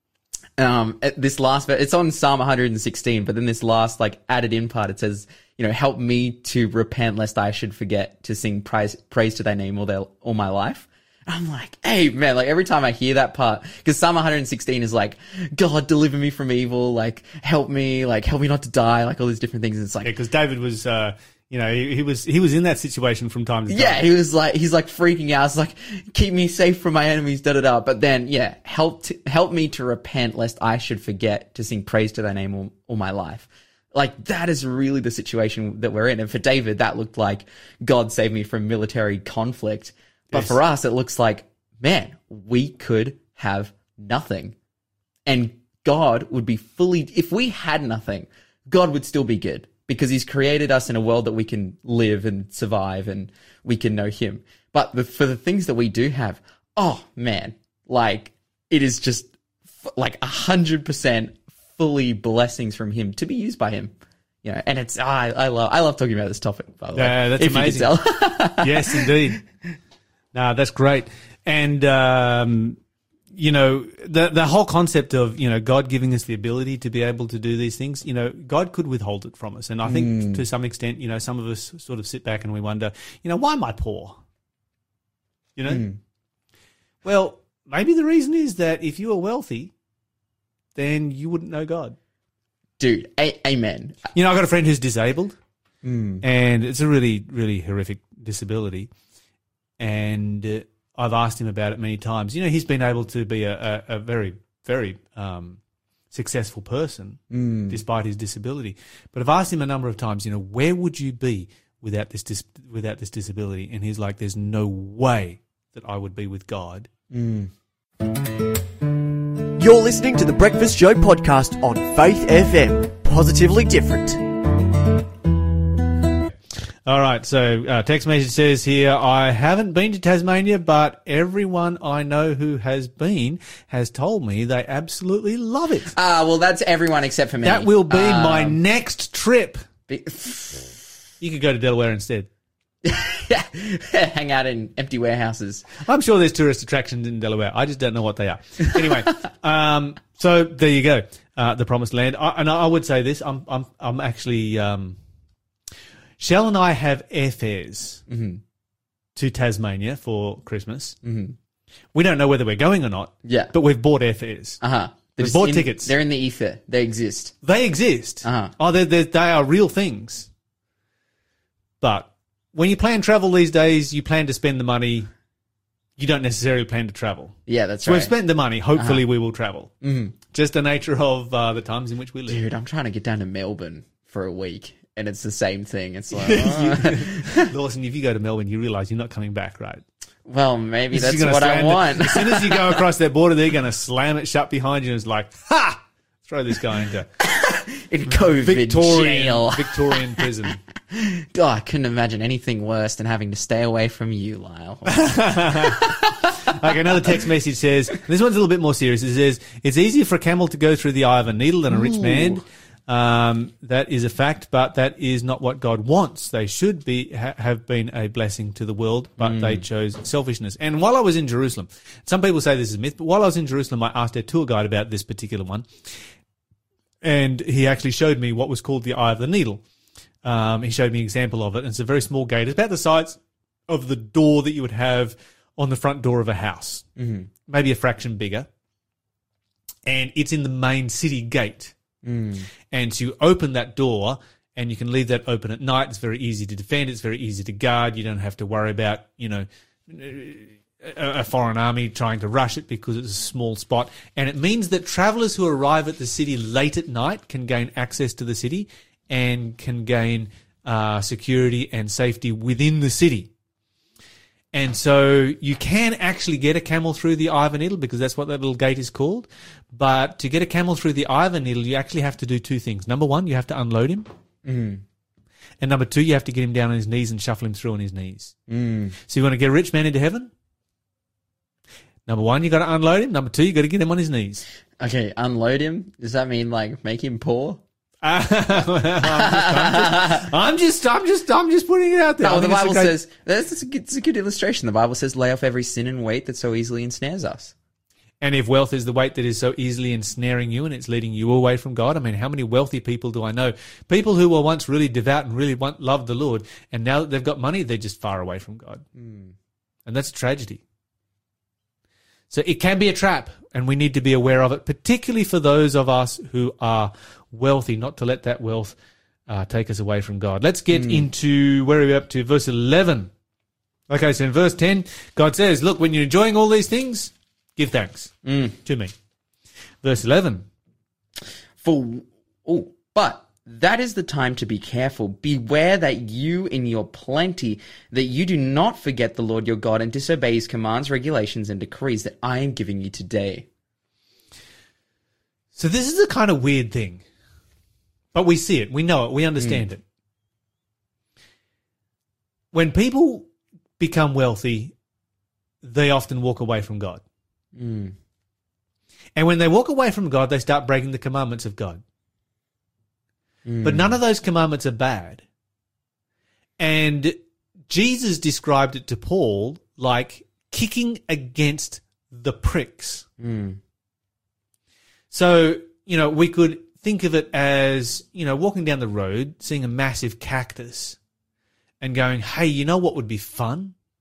um, this last, verse, it's on Psalm 116, but then this last like added in part, it says, you know, help me to repent lest I should forget to sing praise, praise to thy name all, their, all my life. I'm like, hey man, like every time I hear that part, because Psalm 116 is like, God deliver me from evil, like help me, like help me not to die, like all these different things. And it's like, Yeah, because David was, uh, you know, he, he was he was in that situation from time to time. Yeah, he was like, he's like freaking out. It's like, keep me safe from my enemies, da da da. But then, yeah, help, to, help me to repent lest I should forget to sing praise to thy name all, all my life. Like, that is really the situation that we're in. And for David, that looked like God save me from military conflict. But Yes. for us, it looks like, man, we could have nothing. And God would be fully, if we had nothing, God would still be good because he's created us in a world that we can live and survive and we can know him. But the, for the things that we do have, oh man, like it is just f- like a hundred percent fully blessings from him to be used by him. You know, and it's, I, I love, I love talking about this topic, by the way. Yeah, that's if amazing. yes, indeed. No, that's great. And um, you know, the the whole concept of you know God giving us the ability to be able to do these things. You know, God could withhold it from us, and I think mm. to some extent, you know, some of us sort of sit back and we wonder, you know, why am I poor? You know, mm. well, maybe the reason is that if you were wealthy, then you wouldn't know God. Dude, a- amen. You know, I've got a friend who's disabled, mm. and it's a really, really horrific disability. And uh, I've asked him about it many times. You know, he's been able to be a, a, a very, very um, successful person despite his disability. But I've asked him a number of times. You know, where would you be without this dis- without this disability? And he's like, "There's no way that I would be with God." You're listening to the Breakfast Show podcast on Faith FM. Positively different. All right. So, uh, text message says here, I haven't been to Tasmania, but everyone I know who has been has told me they absolutely love it. Ah, well, that's everyone except for me. That will be Um, my next trip. Be- You could go to Delaware instead. yeah, hang out in empty warehouses. I'm sure there's tourist attractions in Delaware. I just don't know what they are. Anyway, um, so there you go, uh, the promised land. I, and I would say this: I'm, I'm, I'm actually. Um, Shell and I have airfares to Tasmania for Christmas. Mm-hmm. We don't know whether we're going or not. Yeah. but we've bought airfares. Uh huh. We've bought tickets. They're in the ether. They exist. They exist. Uh-huh. Oh, they're, they're, they are real things. But when you plan travel these days, you plan to spend the money. You don't necessarily plan to travel. Yeah, that's right. So right. we've spent the money. Hopefully, we will travel. Mm. Just the nature of uh, the times in which we live. Dude, I'm trying to get down to Melbourne for a week, and it's the same thing. It's like, oh, Lawson, if you go to Melbourne, you realise you're not coming back, right? well, maybe that's what I want. as soon as you go across that border, they're going to slam it shut behind you. And it's like, ha! Throw this guy into in COVID Victorian jail. Victorian prison. Oh, I couldn't imagine anything worse than having to stay away from you, Lyle. Okay, another text message says, this one's a little bit more serious. It says, it's easier for a camel to go through the eye of a needle than a rich man. Um, that is a fact, but that is not what God wants. They should be ha- have been a blessing to the world, but they chose selfishness. And while I was in Jerusalem, some people say this is a myth, but while I was in Jerusalem, I asked our tour guide about this particular one, and he actually showed me what was called the eye of the needle. Um, he showed me an example of it, and it's a very small gate. It's about the size of the door that you would have on the front door of a house, mm-hmm. maybe a fraction bigger. And it's in the main city gate. And so you open that door and you can leave that open at night. It's very easy to defend. It's very easy to guard. You don't have to worry about, you know, a, a foreign army trying to rush it because it's a small spot. And it means that travelers who arrive at the city late at night can gain access to the city and can gain uh, security and safety within the city. And so you can actually get a camel through the eye of a needle because that's what that little gate is called. But to get a camel through the eye of a needle, you actually have to do two things. Number one, you have to unload him. Mm. And number two, you have to get him down on his knees and shuffle him through on his knees. Mm. So you want to get a rich man into heaven? Number one, you got to unload him. Number two, you got to get him on his knees. okay, unload him. Does that mean like make him poor? I'm just, I'm just, I'm just putting it out there. No, the think it's a Bible says that's it's a, good, it's a good illustration. The Bible says, "Lay off every sin and weight that so easily ensnares us." And if wealth is the weight that is so easily ensnaring you and it's leading you away from God, I mean, how many wealthy people do I know? People who were once really devout and really want, loved the Lord, and now that they've got money, they're just far away from God. Hmm. And that's a tragedy. So it can be a trap, and we need to be aware of it, particularly for those of us who are wealthy, not to let that wealth uh, take us away from God. Let's get into where are we up to? Verse 11. Okay, so in verse 10, God says, Look, when you're enjoying all these things, give thanks to me. Verse 11. For oh, but that is the time to be careful. Beware that you, in your plenty, that you do not forget the Lord your God and disobey His commands, regulations, and decrees that I am giving you today. So this is a kind of weird thing. But we see it, we know it, we understand hmm. it. When people become wealthy, they often walk away from God. Hmm. And when they walk away from God, they start breaking the commandments of God. But none of those commandments are bad. And Jesus described it to Paul like kicking against the pricks. So, you know, we could think of it as, you know, walking down the road, seeing a massive cactus and going, hey, you know what would be fun?